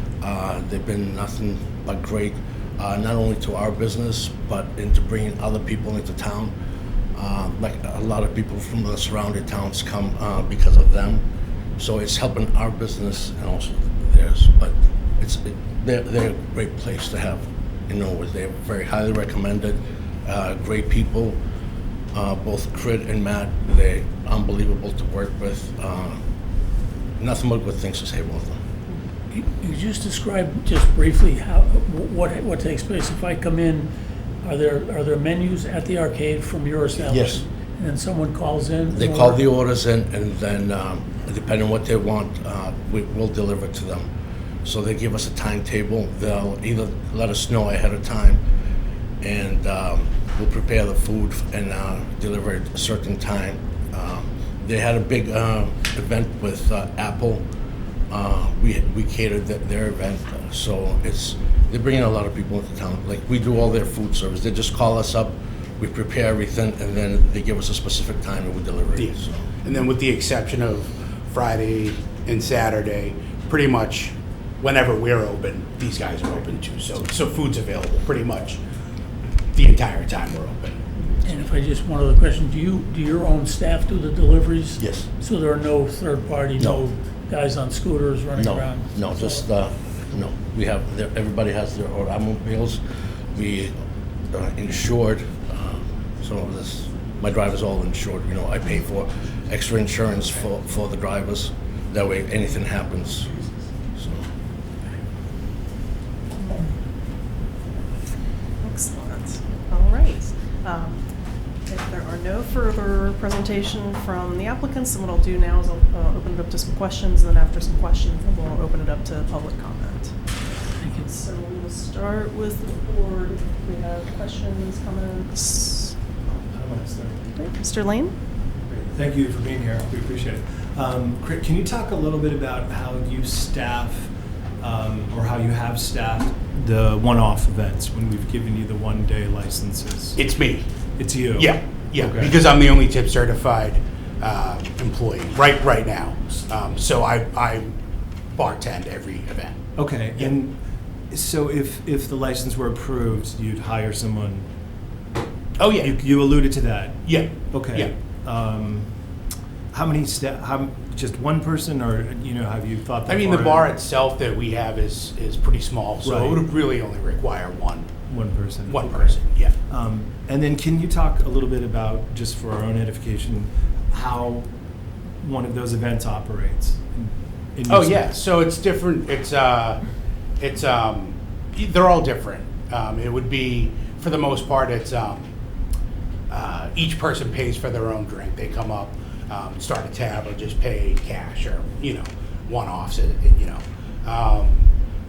Uh, they've been nothing but great, uh, not only to our business, but into bringing other people into town. Uh, like a lot of people from the surrounding towns come uh, because of them. So it's helping our business and also theirs. But it's it, they're, they're a great place to have in Norwood. They're very highly recommended, uh, great people uh, both Crit and Matt, they're unbelievable to work with. Uh, nothing but good things to say about them. You you just described just briefly how, what, what takes place. If I come in, are there, are there menus at the arcade from your establishment? And then someone calls in? They and call the order- orders in, and then um, depending on what they want, uh, we, we'll deliver to them. So they give us a timetable. They'll either let us know ahead of time, and um, we'll prepare the food and uh, deliver at a certain time. Um, they had a big uh, event with uh, Apple. Uh, we we catered th- their event, uh, so it's they're bringing a lot of people into town. Like we do all their food service. They just call us up, we prepare everything, and then they give us a specific time and we deliver it. Yeah. So And then with the exception of Friday and Saturday, pretty much whenever we're open, these guys are open too. So, so food's available pretty much the entire time we're open. And if I just, one other question, do you, do your own staff do the deliveries? Yes. So there are no third party, No. no guys on scooters running no, around? no, just uh, no. We have their, everybody has their own automobiles. We uh, insured, uh, so this my driver's all insured. You know, I pay for extra insurance for for the drivers. That way, anything happens. So Excellent. All right. Um, If there are no further presentation from the applicants, then what I'll do now is I'll uh, open it up to some questions, and then after some questions, then we'll open it up to public comment. Thank you. So we will start with the board. If we have questions, comments. Comments there. Great. Mr. Lane? Great. Thank you for being here. We appreciate it. Um, Cri- Can you talk a little bit about how you staff um, or how you have staffed the one-off events when we've given you the one-day licenses? It's me. It's you. Yeah, yeah, Okay. because I'm the only tip certified uh, employee right, right now. Um, So I, I bartend every event. Okay, and so if, if the license were approved, you'd hire someone? Oh, You yeah, you alluded to that. yeah. Okay. Yeah. Um, How many staff, how, just one person or, you know, have you thought that I mean, the far bar in? itself that we have is, is pretty small, so it Right. would really only require one, One person. one Okay. person, yeah. Um, And then can you talk a little bit about, just for our own edification, how one of those events operates? in- in Oh your yeah, space? so it's different. It's uh, it's um, they're all different. Um, it would be for the most part, it's um, uh, each person pays for their own drink. They come up, um, start a tab, or just pay cash, or you know, one offs. You know, um,